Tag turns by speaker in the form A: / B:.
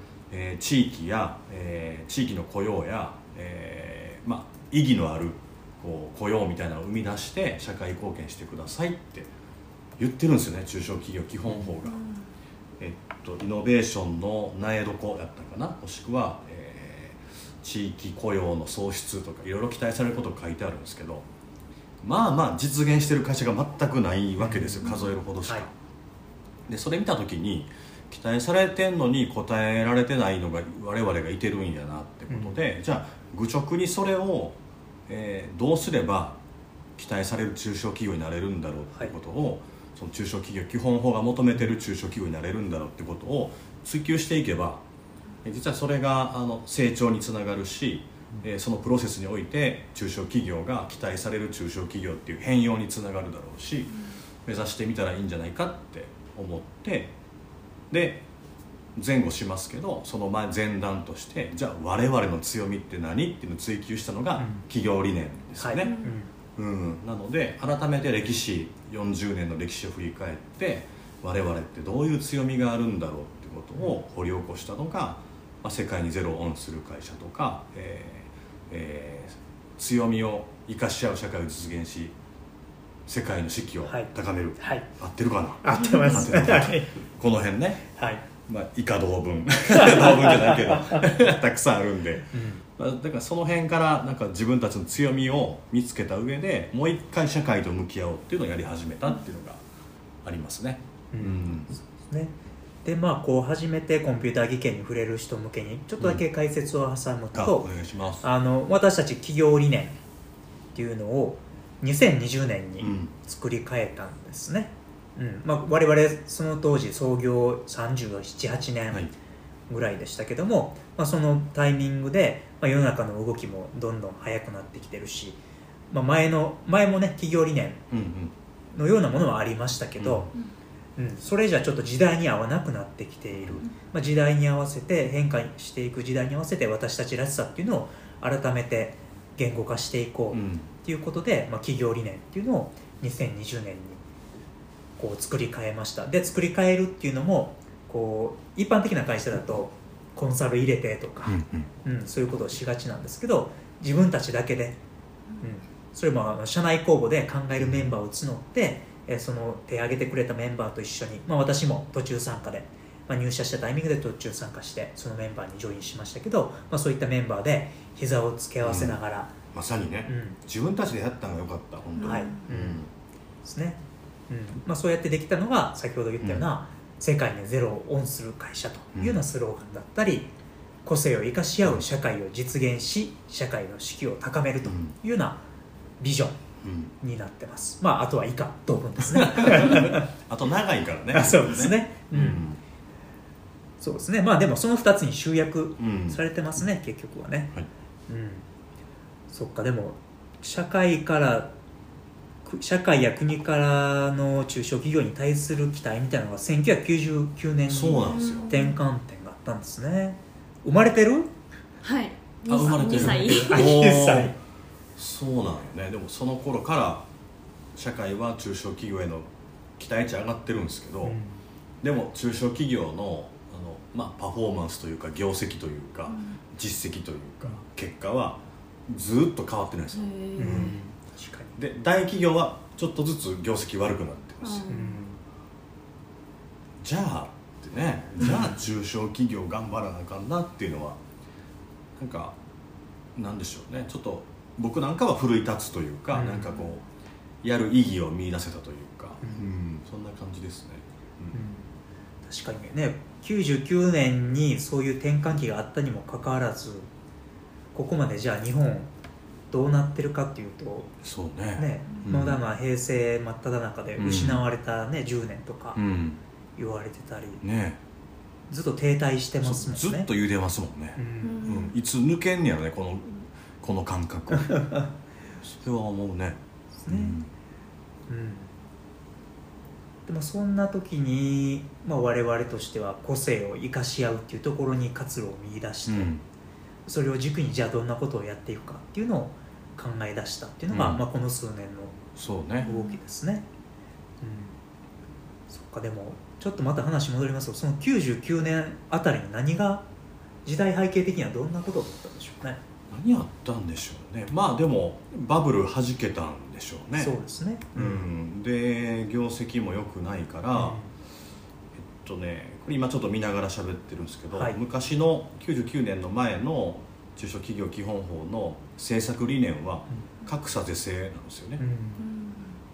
A: えー地域や、えー地域の雇用や、えーまあ、意義のあるこう雇用みたいなのを生み出して社会貢献してくださいって言ってるんですよね中小企業基本法が。えっと、イノベーションの苗床やったかなもしくは、えー地域雇用の創出とかいろいろ期待されることが書いてあるんですけどまあまあ実現してる会社が全くないわけですよ、数えるほどしか、
B: はい。
A: でそれ見た時に期待されてんのに応えられてないのが我々がいてるんやなってことで、じゃあ愚直にそれを、えーどうすれば期待される中小企業になれるんだろうってことを、その中小企業基本法が求めてる中小企業になれるんだろうってことを追求していけばえ実はそれがあの成長につながるし、えーそのプロセスにおいて中小企業が期待される中小企業っていう変容につながるだろうし、目指してみたらいいんじゃないかって思ってで前後しますけどその前前段としてじゃあ我々の強みって何っていうのを追求したのが
B: うん。
A: 企業理念ですよね。
B: はい。
A: うん、なので改めて歴史40年の歴史を振り返って我々ってどういう強みがあるんだろうってことを掘り起こしたのが、まあ、世界にゼロをオンする会社とか、えーえー強みを生かし合う社会を実現し世界の士気を
B: はい。
A: 高める、
B: はい。
A: 合ってるかな？
B: 合ってます。
A: この辺ね、
B: はい、
A: まあ、以下同文。同文じゃないけど。たくさんあるんで。
B: うん。
A: まあだからその辺からなんか自分たちの強みを見つけた上でもう一回社会と向き合おうっていうのをやり始めたっていうのがありますね。
B: うん。ね。でまあこう初めてコンピューター技研に触れる人向けにちょっとだけ解説を挟むと、
A: 願いします。
B: あの私たち企業理念っていうのを2020年に
A: うん
B: 作り変えたんですね、うん。まあ、我々その当時創業378
A: はい。
B: 年ぐらいでしたけども、まあ、そのタイミングで、まあ、世の中の動きもどんどん速くなってきてるし、まあ、前の前もね企業理念
A: うんうん。
B: のようなものはありましたけど、うん、それじゃちょっと時代に合わなくなってきている、まあ、時代に合わせて変化していく時代に合わせて私たちらしさっていうのを改めて言語化していこうっ
A: うん
B: ていうことで、まあ、企業理念っていうのを2020年にこう作り変えました。で作り変えるっていうのもこう一般的な会社だとコンサル入れてとか、
A: うん
B: うん、そういうことをしがちなんですけど自分たちだけで、うん、それも社内公募で考えるメンバーを募って、えーその手を挙げてくれたメンバーと一緒に、まあ、私も途中参加で、まあ、入社したタイミングで途中参加してそのメンバーにジョインしましたけど、まあ、そういったメンバーで膝を付け合わせながら、
A: まさにね、
B: うん。
A: 自分たちでやったのが良かった本当に、
B: はい、
A: う
B: うん。ですね、うん。まあ、そうやってできたのが先ほど言ったような、世界にゼロをオンする会社というようなスローガンだったり、個性を生かし合う社会を実現し社会の士気を高めるというようなビジョン
A: うん。
B: になってます。まああとは以下同文ですね。
A: あと長いからね。
B: あ そうですね、う
A: うん。ん
B: そうですね。まあでもその2つに集約
A: うん。
B: されてますね、結局はね、
A: はい。
B: うんそっかでも社会からく社会や国からの中小企業に対する期待みたいなのが1999年に
A: そうなんですよ。
B: 転換点があったんですね。生まれてる？
C: はい。
A: あ生まれてる。
C: 2歳
B: あ
A: おー。
B: 9歳
A: そうなんよね。でもその頃から社会は中小企業への期待値上がってるんですけど、でも中小企業のあの、まあ、パフォーマンスというか業績というか、実績というか結果はずっと変わってないんですよ、
B: うん。
C: へ
B: 確かに
A: で大企業はちょっとずつ業績悪くなってます。じゃあってねじゃあ中小企業頑張らなあかんなっていうのはなんかなんでしょうね。ちょっと僕なんかは奮い立つというか、
B: うん。
A: なんかこうやる意義を見出せたというか、
B: うん。
A: うんそんな感じですね、
B: うん。確かにね99年にそういう転換期があったにもかかわらずここまでじゃあ日本どうなってるかっていうと
A: そうね。
B: ね、
A: うん。
B: まだまあ平成真っ只中で失われた、ね10年とか
A: うん。
B: 言われてたり、
A: ね。
B: ずっと停滞してます
A: そ
B: もんね。
A: ずっと言うてますもんね。
B: う、ん。
A: うん。いつ抜けんねやろねこのこの感覚 それは思うね。
B: ですね。うん。でもそんな時に、まあ、我々としては個性を生かし合うっていうところに活路を見出して、
A: うん
B: それを軸にじゃあどんなことをやっていくかっていうのを考え出したっていうのが、
A: うん。
B: まあ、この数年
A: そうね。
B: の動きですね、うん、そっかでもちょっとまた話戻りますとその99年あたりに何が時代背景的にはどんなことだったんでしょうね。
A: 何あったんでしょうね。まあでもバブル弾けたんでしょうね。
B: そうですね。
A: うん、で業績も良くないから、えっとねこれ今ちょっと見ながら喋ってるんですけど、
B: はい。
A: 昔の99年の前の中小企業基本法の政策理念は格差是正なんですよね。
B: う、ん。